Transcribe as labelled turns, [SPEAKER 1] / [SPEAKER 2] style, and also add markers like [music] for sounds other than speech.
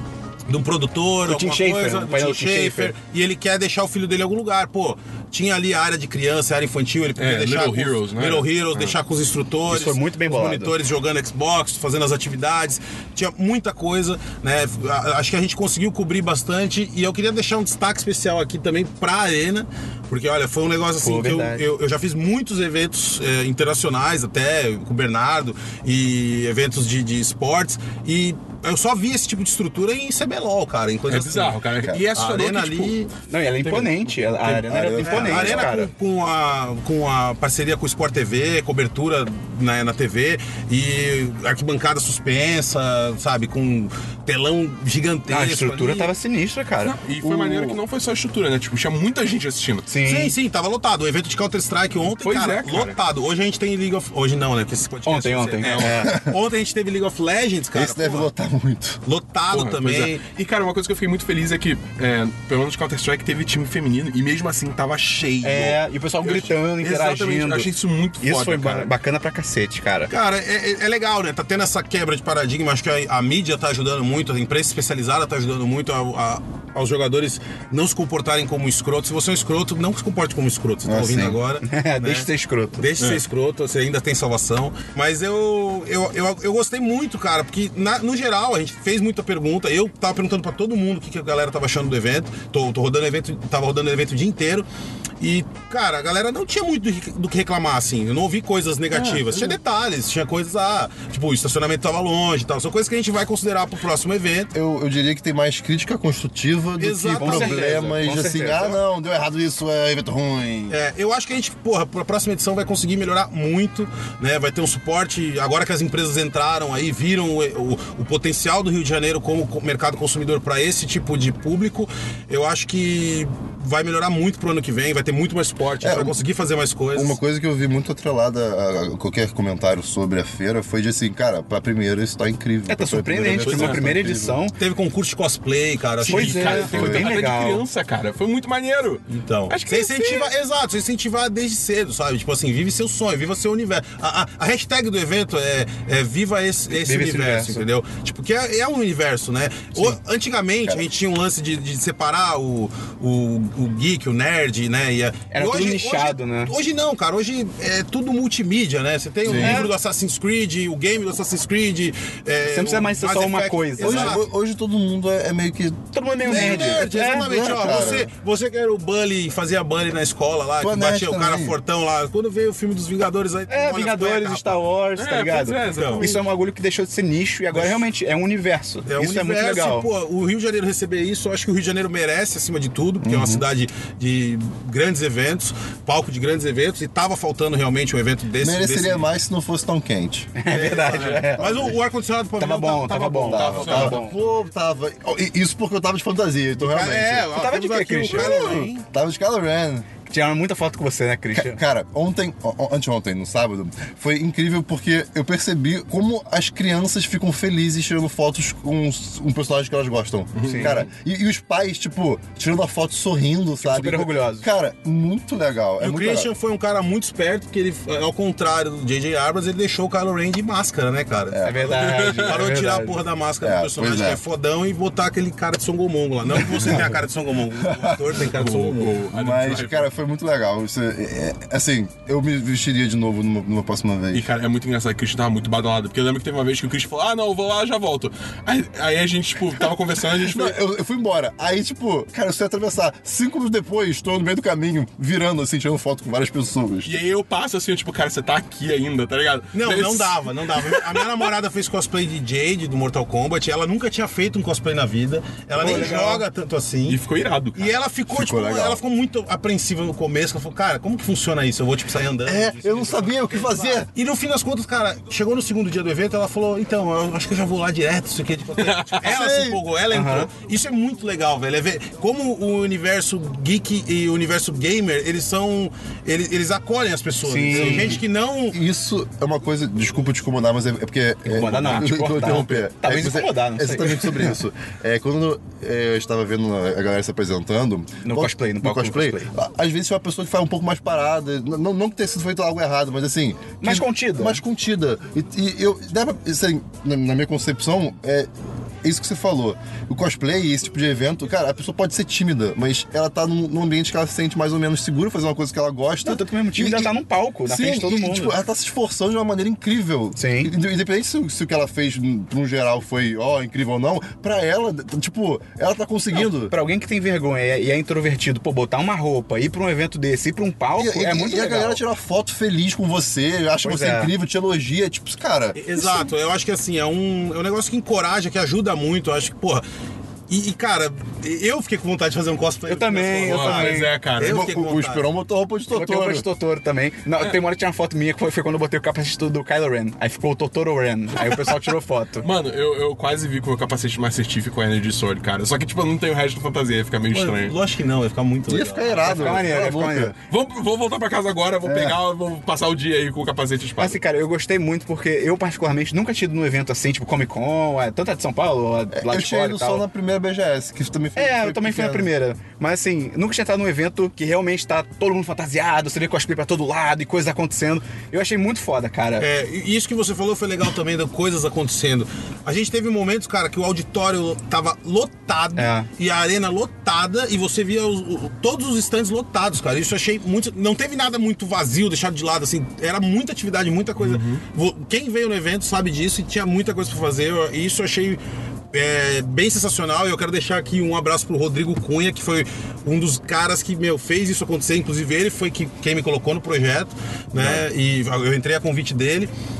[SPEAKER 1] de um produtor,
[SPEAKER 2] Do Tim
[SPEAKER 1] alguma
[SPEAKER 2] Schafer,
[SPEAKER 1] coisa,
[SPEAKER 2] um
[SPEAKER 1] do
[SPEAKER 2] painel do Tim
[SPEAKER 1] Tim Schafer,
[SPEAKER 2] Schafer.
[SPEAKER 1] e ele quer deixar o filho dele em algum lugar. Pô, tinha ali a área de criança, a área infantil, ele podia
[SPEAKER 3] É,
[SPEAKER 1] deixar
[SPEAKER 3] Little
[SPEAKER 1] com, os-
[SPEAKER 3] Heroes, né?
[SPEAKER 1] Little Heroes,
[SPEAKER 3] É.
[SPEAKER 1] deixar com os instrutores,
[SPEAKER 2] Isso foi muito bem
[SPEAKER 1] com os
[SPEAKER 2] bolado.
[SPEAKER 1] monitores jogadores jogando Xbox, fazendo as atividades, tinha muita coisa, né? A- Acho que a gente conseguiu cobrir bastante e eu queria deixar um destaque especial aqui também pra Arena, porque olha, foi um negócio assim
[SPEAKER 2] Pô,
[SPEAKER 1] que eu,
[SPEAKER 2] verdade.
[SPEAKER 1] eu- eu já fiz muitos eventos eh, internacionais, até com o Bernardo, e eventos de, de esportes, e eu só vi esse tipo de estrutura em CBLOL, cara, em coisa
[SPEAKER 3] É
[SPEAKER 1] assim.
[SPEAKER 3] bizarro, cara. E
[SPEAKER 1] E
[SPEAKER 3] é
[SPEAKER 1] essa
[SPEAKER 3] assustador
[SPEAKER 1] arena
[SPEAKER 3] que, tipo,
[SPEAKER 1] ali.
[SPEAKER 2] Não, e ela é imponente. ela- A arena
[SPEAKER 4] a
[SPEAKER 2] era
[SPEAKER 4] arena-
[SPEAKER 2] imponente,
[SPEAKER 1] A Arena
[SPEAKER 2] cara.
[SPEAKER 1] Com, com a, com a parceria com o Sport TV, cobertura na, na TV e arquibancada suspensa, sabe? Com telão gigantesco.
[SPEAKER 2] Ah, a estrutura
[SPEAKER 1] ali.
[SPEAKER 2] tava sinistra, cara.
[SPEAKER 3] E foi maneiro que não foi só a estrutura, né? Tipo, tinha muita gente assistindo.
[SPEAKER 2] Sim.
[SPEAKER 1] Sim, sim, tava lotado. O evento de Counter-Strike ontem,
[SPEAKER 3] Pois
[SPEAKER 1] cara,
[SPEAKER 3] é, cara.
[SPEAKER 1] lotado. Hoje a gente tem League of... Hoje não, né? Porque esse podcast
[SPEAKER 2] Ontem,
[SPEAKER 1] vai ser-
[SPEAKER 2] ontem.
[SPEAKER 1] É, ontem. Ontem a gente teve League of Legends, cara.
[SPEAKER 4] Esse deve
[SPEAKER 1] Pô,
[SPEAKER 4] lotar muito.
[SPEAKER 1] Lotado
[SPEAKER 3] Porra,
[SPEAKER 1] também.
[SPEAKER 3] pois é. E, cara, uma coisa que eu fiquei muito feliz é que, é, pelo menos Counter-Strike teve time feminino e mesmo assim tava cheio.
[SPEAKER 2] É, e o pessoal
[SPEAKER 3] Eu-
[SPEAKER 2] gritando,
[SPEAKER 3] Exatamente,
[SPEAKER 2] interagindo.
[SPEAKER 3] eu achei isso muito
[SPEAKER 2] Isso
[SPEAKER 3] foda,
[SPEAKER 2] foi ba-
[SPEAKER 3] cara.
[SPEAKER 2] bacana pra cacete, cara.
[SPEAKER 1] Cara, é, é- é legal, né? Tá tendo essa quebra de paradigma. Acho que a, a mídia tá ajudando muito, a imprensa especializada tá ajudando muito a- a- aos jogadores não se comportarem como escroto. Se você é um escroto, não se comporte como escroto. Você tá
[SPEAKER 4] Ah,
[SPEAKER 1] ouvindo
[SPEAKER 4] sim. [laughs]
[SPEAKER 1] agora?
[SPEAKER 2] [laughs]
[SPEAKER 1] né?
[SPEAKER 2] Deixa de ser escroto.
[SPEAKER 1] Deixa de ser escroto, você ainda tem salvação. Mas eu, eu, eu, eu gostei muito, cara, porque na- no geral a gente fez muita pergunta. Eu tava perguntando pra todo mundo o que, que a galera tava achando do evento. Tô, tô rodando evento, tava rodando evento o dia inteiro. E, cara, a galera não tinha muito do que- do que reclamar, assim. Eu não ouvi coisas negativas. tinha detalhes, tinha coisas, ah, tipo, o estacionamento tava longe e tal. São coisas que a gente vai considerar pro próximo evento.
[SPEAKER 4] Eu, eu diria que tem mais crítica construtiva do
[SPEAKER 1] Exato.
[SPEAKER 4] que
[SPEAKER 1] Com certeza,
[SPEAKER 4] problemas
[SPEAKER 2] com
[SPEAKER 4] de assim,
[SPEAKER 2] certeza.
[SPEAKER 4] ah não, deu errado isso, é evento ruim.
[SPEAKER 1] É, eu acho que a gente, porra, pra próxima edição vai conseguir melhorar muito, né? Vai ter um suporte. Agora que as empresas entraram aí, viram o, o- o potencial do Rio de Janeiro como co- mercado consumidor para esse tipo de público, eu acho que vai melhorar muito pro ano que vem, vai ter muito mais suporte,
[SPEAKER 4] É,
[SPEAKER 1] vai
[SPEAKER 4] um-
[SPEAKER 1] conseguir fazer mais coisas.
[SPEAKER 4] Uma coisa que eu vi muito atrelada a a qualquer comentário sobre a feira foi de assim, cara, pra primeira isso tá incrível.
[SPEAKER 2] É, tá
[SPEAKER 4] Pra
[SPEAKER 2] surpreendente. Foi
[SPEAKER 4] vez,
[SPEAKER 2] uma
[SPEAKER 4] tá
[SPEAKER 2] primeira
[SPEAKER 4] incrível.
[SPEAKER 2] edição.
[SPEAKER 1] Teve concurso de cosplay, cara. acho
[SPEAKER 2] Pois
[SPEAKER 1] que-
[SPEAKER 2] é,
[SPEAKER 3] Cara,
[SPEAKER 2] foi
[SPEAKER 3] teve
[SPEAKER 2] bem
[SPEAKER 3] até
[SPEAKER 2] legal.
[SPEAKER 3] de criança, cara. Foi muito maneiro.
[SPEAKER 1] Então,
[SPEAKER 3] Acho que é
[SPEAKER 1] você
[SPEAKER 3] sim.
[SPEAKER 1] incentiva, exato, você incentivar desde cedo, sabe? Tipo assim, vive seu sonho, viva seu universo. A, a- a hashtag do evento é, é viva esse, esse
[SPEAKER 2] Viva esse
[SPEAKER 1] universo,
[SPEAKER 2] universo.
[SPEAKER 1] entendeu? Tipo, que é, é um universo, né? O- antigamente a gente tinha um lance de, de separar o, o, o geek, o nerd, né? E a-
[SPEAKER 2] Era
[SPEAKER 1] e
[SPEAKER 2] tudo nichado,
[SPEAKER 1] hoje-
[SPEAKER 2] né?
[SPEAKER 1] Hoje não, cara. Hoje é tudo multimídia, né? Você tem o livro do Assassin's Creed, o game do Assassin's Creed.
[SPEAKER 2] Você
[SPEAKER 1] é,
[SPEAKER 2] não precisa
[SPEAKER 1] o
[SPEAKER 2] mais ser
[SPEAKER 1] Mass
[SPEAKER 2] só uma
[SPEAKER 1] Effect.
[SPEAKER 2] coisa,
[SPEAKER 4] Hoje,
[SPEAKER 2] né?
[SPEAKER 1] Exato.
[SPEAKER 4] ho- hoje todo mundo é, é meio que.
[SPEAKER 2] Todo mundo é meio
[SPEAKER 1] É
[SPEAKER 2] nerd.
[SPEAKER 1] nerd,
[SPEAKER 2] É,
[SPEAKER 1] exatamente.
[SPEAKER 4] é,
[SPEAKER 1] ó,
[SPEAKER 4] cara.
[SPEAKER 1] você, você que era o Bully, fazia Bully na escola lá,
[SPEAKER 4] Tu é
[SPEAKER 1] que batia
[SPEAKER 4] nerd
[SPEAKER 1] o cara
[SPEAKER 4] também.
[SPEAKER 1] fortão lá. Quando veio o filme dos Vingadores aí.
[SPEAKER 2] É,
[SPEAKER 1] olha,
[SPEAKER 2] Vingadores,
[SPEAKER 1] cueca,
[SPEAKER 2] Star Wars,
[SPEAKER 3] É,
[SPEAKER 2] tá ligado?
[SPEAKER 3] pois é, exatamente.
[SPEAKER 2] isso é um bagulho que deixou de ser nicho e agora realmente é um universo.
[SPEAKER 1] É um
[SPEAKER 2] isso é muito
[SPEAKER 1] universo,
[SPEAKER 2] legal.
[SPEAKER 1] Pô, o Rio de Janeiro receber isso, eu acho que o Rio de Janeiro merece, acima de tudo, porque é
[SPEAKER 2] Uhum.
[SPEAKER 1] uma cidade de grandes eventos, palco de grandes eventos, e tava faltando realmente um evento desse.
[SPEAKER 4] Mereceria
[SPEAKER 1] desse-
[SPEAKER 4] mais se não fosse tão quente.
[SPEAKER 2] [laughs] é verdade. é.
[SPEAKER 1] Mas o, o ar-condicionado tá do
[SPEAKER 2] Tava
[SPEAKER 1] pavilhão
[SPEAKER 2] bom, tava bom. Tava
[SPEAKER 4] Tava, tava.
[SPEAKER 2] bom.
[SPEAKER 4] Pô, tava. Oh, E- Isso porque eu tava de fantasia, então realmente.
[SPEAKER 1] É, ó,
[SPEAKER 2] Tu tava de
[SPEAKER 1] temos
[SPEAKER 2] quê,
[SPEAKER 1] aqui o
[SPEAKER 2] Christian?
[SPEAKER 1] cara,
[SPEAKER 4] Pô,
[SPEAKER 1] hein?
[SPEAKER 4] Tava de Kylo Ren.
[SPEAKER 2] Tiraram muita foto com você, né,
[SPEAKER 4] [laughs]
[SPEAKER 2] Christian?
[SPEAKER 4] Cara, ontem, o- o- anteontem, no sábado, foi incrível porque eu percebi como as crianças ficam felizes tirando fotos com s- um personagem que elas gostam. Cara, e, e os pais, tipo, tirando a foto sorrindo, sabe?
[SPEAKER 2] super orgulhosos.
[SPEAKER 4] Cara, muito legal. É
[SPEAKER 1] E o
[SPEAKER 4] muito
[SPEAKER 1] Christian
[SPEAKER 4] legal.
[SPEAKER 1] foi um cara muito esperto, porque ele, é, ao contrário do J.J. Abrams, ele deixou o Kylo Ren de máscara, né, cara?
[SPEAKER 2] É verdade.
[SPEAKER 1] Parou
[SPEAKER 2] é
[SPEAKER 1] de tirar a
[SPEAKER 2] verdade.
[SPEAKER 1] porra da máscara
[SPEAKER 4] É,
[SPEAKER 1] do personagem
[SPEAKER 4] pois é.
[SPEAKER 1] que é fodão e botar aquele cara de Songomongo lá. Não que você tenha a cara de Songomongo, o ator tem cara de
[SPEAKER 3] O-
[SPEAKER 1] Songomongo.
[SPEAKER 3] o Adam
[SPEAKER 4] Mas,
[SPEAKER 3] Driver.
[SPEAKER 1] né?
[SPEAKER 4] cara, foi muito legal. Isso é- é- assim, eu me vestiria de novo numa, numa próxima vez.
[SPEAKER 3] E, cara, é muito engraçado que o Christian tava muito badalado. Porque eu lembro que teve uma vez que o Christian falou, ah, não, eu vou lá, já volto. Aí, aí a gente, tipo, tava conversando, a gente
[SPEAKER 4] Não,
[SPEAKER 3] foi...
[SPEAKER 4] eu, eu fui embora. Aí, tipo, cara, eu sei atravessar. Cinco minutos depois, tô no meio do caminho, virando, assim, tirando foto com várias pessoas.
[SPEAKER 3] E aí eu passo assim, tipo, cara, você tá aqui ainda, tá ligado?
[SPEAKER 1] Não,
[SPEAKER 3] Daí
[SPEAKER 1] não
[SPEAKER 3] eu-
[SPEAKER 1] dava, não dava. A minha namorada fez cosplay de Jade do Mortal Kombat. Ela nunca tinha feito um cosplay na vida. Ela nem
[SPEAKER 3] legal.
[SPEAKER 1] joga tanto assim.
[SPEAKER 3] E ficou irado,
[SPEAKER 2] é,
[SPEAKER 3] cara.
[SPEAKER 1] E ela ficou,
[SPEAKER 4] Ficou
[SPEAKER 1] tipo,
[SPEAKER 4] legal.
[SPEAKER 1] ela ficou muito apreensiva no começo. Ela falou, cara, como que funciona isso? Eu vou, tipo, sair andando.
[SPEAKER 4] É,
[SPEAKER 1] disso,
[SPEAKER 4] eu não
[SPEAKER 1] disso.
[SPEAKER 4] sabia o que fazer.
[SPEAKER 1] E no fim das contas, cara, chegou no segundo dia do evento, ela falou, então, eu acho que eu já vou lá direto, isso aqui.
[SPEAKER 2] [laughs]
[SPEAKER 1] Tipo, ela
[SPEAKER 4] Sei.
[SPEAKER 1] se empolgou, ela entrou. Isso é muito legal, velho. É ver como o universo geek e o universo gamer, eles são... Eles, eles acolhem as pessoas.
[SPEAKER 2] Sim.
[SPEAKER 1] Tem gente que não...
[SPEAKER 4] Isso é uma coisa, desculpa te incomodar, mas é, é porque. é-
[SPEAKER 2] Incomodar
[SPEAKER 4] [laughs]
[SPEAKER 2] não, te
[SPEAKER 4] eu- eu- eu
[SPEAKER 2] cortar.
[SPEAKER 4] interromper.
[SPEAKER 2] Talvez
[SPEAKER 4] É, mas é-
[SPEAKER 2] incomodar, não
[SPEAKER 4] é
[SPEAKER 2] sei.
[SPEAKER 4] Exatamente sobre isso. É, quando é, eu estava vendo a galera se apresentando.
[SPEAKER 2] No
[SPEAKER 4] quando-
[SPEAKER 2] cosplay, no palco do
[SPEAKER 4] cosplay,
[SPEAKER 2] cosplay.
[SPEAKER 4] a- Às vezes é uma pessoa que faz um pouco mais parada. n- Não, não que tenha sido feito algo errado, mas assim.
[SPEAKER 2] Mais
[SPEAKER 4] que-
[SPEAKER 2] contida.
[SPEAKER 4] Mais contida. E, e eu. dá pra- assim, na, na minha concepção, é. Isso que você falou, o cosplay, esse tipo de evento, cara, a pessoa pode ser tímida, mas ela tá num, num ambiente que ela se sente mais ou menos segura, fazer uma coisa que ela gosta.
[SPEAKER 2] Não, tanto que mesmo tímida, ela tá num palco, na frente de todo
[SPEAKER 4] e,
[SPEAKER 2] mundo.
[SPEAKER 4] tipo, ela tá se esforçando de uma maneira incrível.
[SPEAKER 2] Sim.
[SPEAKER 4] Inde- Independente se, o- se o que ela fez, n- no geral, foi, ó, incrível ou não, pra ela, t- tipo, ela tá conseguindo.
[SPEAKER 2] Pra alguém que tem vergonha e é- e é introvertido, pô, botar uma roupa, ir pra um evento desse, ir pra um palco,
[SPEAKER 4] E,
[SPEAKER 2] é
[SPEAKER 4] e-
[SPEAKER 2] muito
[SPEAKER 4] e a
[SPEAKER 2] legal.
[SPEAKER 4] galera tira foto feliz com você, acha
[SPEAKER 2] Pois
[SPEAKER 4] você
[SPEAKER 2] é.
[SPEAKER 4] incrível, te elogia, tipo, cara.
[SPEAKER 1] Exato, eu acho que assim, é um, é um negócio que encoraja, que ajuda muito. Eu acho que, porra. E, e, cara, eu fiquei com vontade de fazer um cosplay.
[SPEAKER 2] Eu também, eu
[SPEAKER 3] Pô,
[SPEAKER 2] também.
[SPEAKER 3] Mas é, cara.
[SPEAKER 1] Eu
[SPEAKER 4] o-
[SPEAKER 1] fiquei com
[SPEAKER 4] o, o
[SPEAKER 1] vontade.
[SPEAKER 4] Esperão botou roupa de
[SPEAKER 2] Eu botei roupa
[SPEAKER 4] Totoro. É.
[SPEAKER 2] de Totoro também. Não, Tem uma hora que tinha uma foto minha que foi, foi quando eu botei o capacete do- do Kylo Ren. Aí ficou o Totoro Ren. Aí o pessoal tirou foto.
[SPEAKER 3] Mano, eu, eu quase vi com o meu capacete mais certífico a Energy Sword, cara. Só que, tipo, eu não tenho o resto da fantasia, ia ficar meio
[SPEAKER 1] Mano,
[SPEAKER 3] estranho.
[SPEAKER 1] Lógico que não, ia ficar muito
[SPEAKER 4] [laughs] Ia
[SPEAKER 1] legal.
[SPEAKER 4] ficar irado,
[SPEAKER 2] Fica maneiro,
[SPEAKER 4] cala
[SPEAKER 2] fica
[SPEAKER 4] a boca.
[SPEAKER 2] maneiro.
[SPEAKER 3] Vou, vou voltar pra casa agora,
[SPEAKER 1] É.
[SPEAKER 3] vou pegar, vou passar o dia aí com o capacete de espada.
[SPEAKER 2] Mas assim, cara, eu gostei muito porque eu, particularmente, nunca tive num evento assim, tipo Comic Con, é, tanto a de São Paulo, a lá
[SPEAKER 4] Eu
[SPEAKER 2] de
[SPEAKER 4] tinha
[SPEAKER 2] fora
[SPEAKER 4] ido
[SPEAKER 2] e
[SPEAKER 4] só
[SPEAKER 2] tal.
[SPEAKER 4] na primeira BGS, que também foi.
[SPEAKER 2] É, eu também fui na
[SPEAKER 4] pequena.
[SPEAKER 2] primeira. Mas assim, nunca tinha entrado num evento que realmente tá todo mundo fantasiado, você vê cosplay pra todo lado e coisas acontecendo. Eu achei muito foda, cara.
[SPEAKER 1] É, e isso que você falou foi legal também, de coisas acontecendo. A gente teve momentos, cara, que o auditório tava lotado
[SPEAKER 2] É.
[SPEAKER 1] e a arena lotada e você via os- o- todos os stands lotados, cara. Isso eu achei muito. Não teve nada muito vazio, deixado de lado, assim. Era muita atividade, muita coisa.
[SPEAKER 3] Uhum.
[SPEAKER 1] Vo- Quem veio no evento sabe disso e tinha muita coisa pra fazer. Eu- E isso eu achei. é, bem sensacional e eu quero deixar aqui um abraço pro Rodrigo Cunha, que foi um dos caras que, meu, fez isso acontecer. Inclusive, ele foi que, quem me colocou no projeto, né?
[SPEAKER 3] Uhum.
[SPEAKER 1] E eu entrei a convite dele.